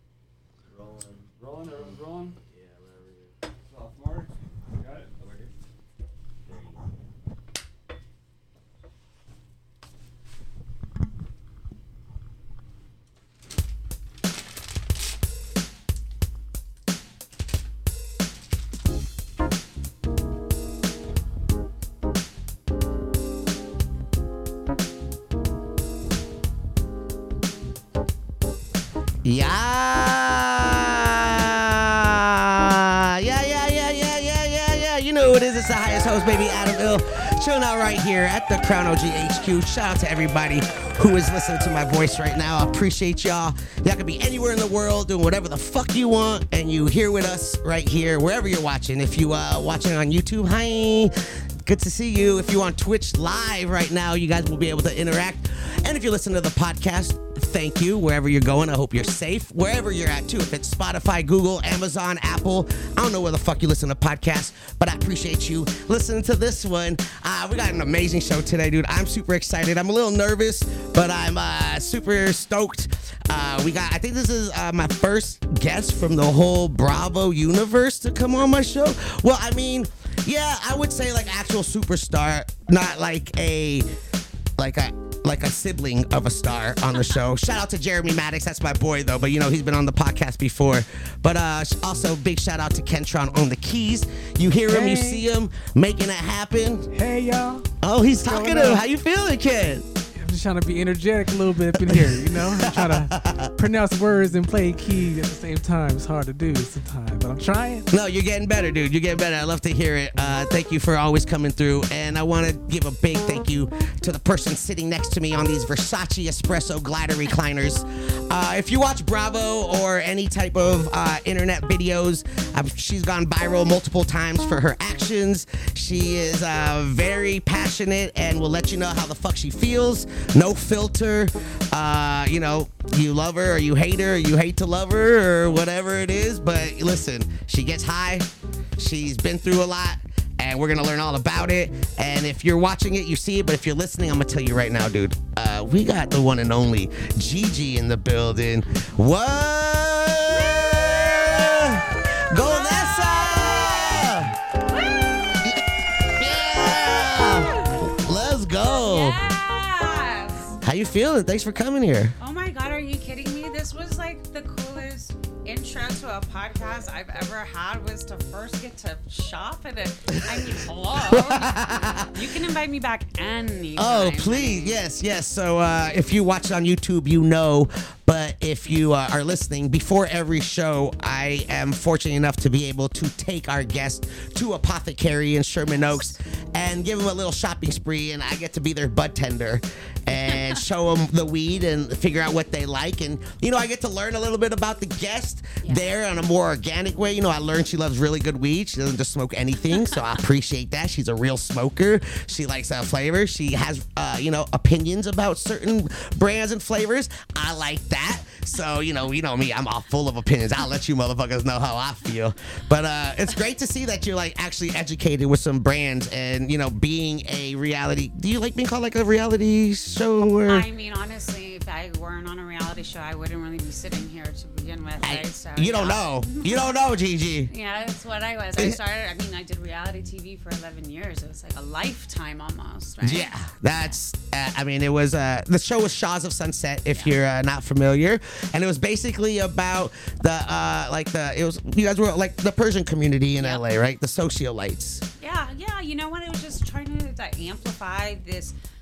Rolling. Rolling or rolling? Yeah, whatever. it is. Sophomore. Got it. There you go. Yeah. Yeah, yeah, yeah, yeah, yeah, yeah, yeah. You know who it is. It's the highest host, baby, Adam Ill. Chilling out right here at the Crown OG HQ. Shout out to everybody who is listening to my voice right now. I appreciate y'all. Y'all could be anywhere in the world doing whatever the fuck you want, and you here with us right here, wherever you're watching. If you uh watching on YouTube, hi. Good to see you. If you on Twitch live right now, you guys will be able to interact. And if you listen to the podcast, thank you. Wherever you're going, I hope you're safe. Wherever you're at, too. If it's Spotify, Google, Amazon, Apple, I don't know where the fuck you listen to podcasts, but I appreciate you listening to this one. Uh, we got an amazing show today, dude. I'm super excited. I'm a little nervous, but I'm uh, super stoked. Uh, we got, I think this is uh, my first guest from the whole Bravo universe to come on my show. Well, I mean, yeah, I would say like actual superstar, not like a like a like a sibling of a star on the show. shout out to Jeremy Maddox, that's my boy though, but you know he's been on the podcast before. But uh sh- also big shout out to Kentron on the keys. You hear him, you Hey. see him making it happen. Hey y'all. Oh, he's talking to going him. on? How you feeling, kid? I'm just trying to be energetic a little bit up in here, you know? I'm trying to pronounce words and play keys at the same time. It's hard to do sometimes, but I'm trying. No, you're getting better, dude. You're getting better. I love to hear it. Uh, thank you for always coming through. And I want to give a big thank you to the person sitting next to me on these Versace Espresso glider recliners. Uh, if you watch Bravo or any type of uh, internet videos, uh, she's gone viral multiple times for her actions. She is uh, very passionate and will let you know how the fuck she feels. No filter. Uh, you know, you love her or you hate her, or you hate to love her or whatever it is. But listen, she gets high. She's been through a lot. And we're gonna learn all about it. And if you're watching it, you see it. But if you're listening, I'm gonna tell you right now, dude. Uh, we got the one and only Gigi in the building. What? Go Nessa! Yeah! Let's go. Yes. How you feeling? Thanks for coming here. Oh my god, are you kidding me? This was like the coolest intro to a podcast I've ever had was to first get to shop at it. I mean, hello. you can invite me back anytime. Oh, please. Yes, yes. So uh, if you watch on YouTube, you know. But if you uh, are listening, before every show, I am fortunate enough to be able to take our guest to Apothecary in Sherman Oaks and give them a little shopping spree. And I get to be their bud tender and show them the weed and figure out what they like. And, you know, I get to learn a little bit about the guest there on a more organic way. You know, I learned she loves really good weed. She doesn't just smoke anything. So I appreciate that. She's a real smoker. She likes that flavor. She has, uh, you know, opinions about certain brands and flavors. I like that. So, you know, you know me, I'm all full of opinions. I'll let you motherfuckers know how I feel. But uh, it's great to see that you're like actually educated with some brands and, you know, being a reality. Do you like being called like a reality show? Or? I mean, honestly, if I weren't on a reality show, I wouldn't really be sitting here to begin with. I- right? So, you don't yeah. know. You don't know, Gigi. Yeah, that's what I was. I started, I mean, I did reality TV for 11 years. It was like a lifetime almost, right? Yeah, that's. Uh, I mean, it was. Uh, the show was Shaws of Sunset, if you're uh, not familiar, and it was basically about the uh, like the it was you guys were like the Persian community in Yep. LA, right? The socialites. Yeah, yeah. You know what? I was just trying to uh, amplify this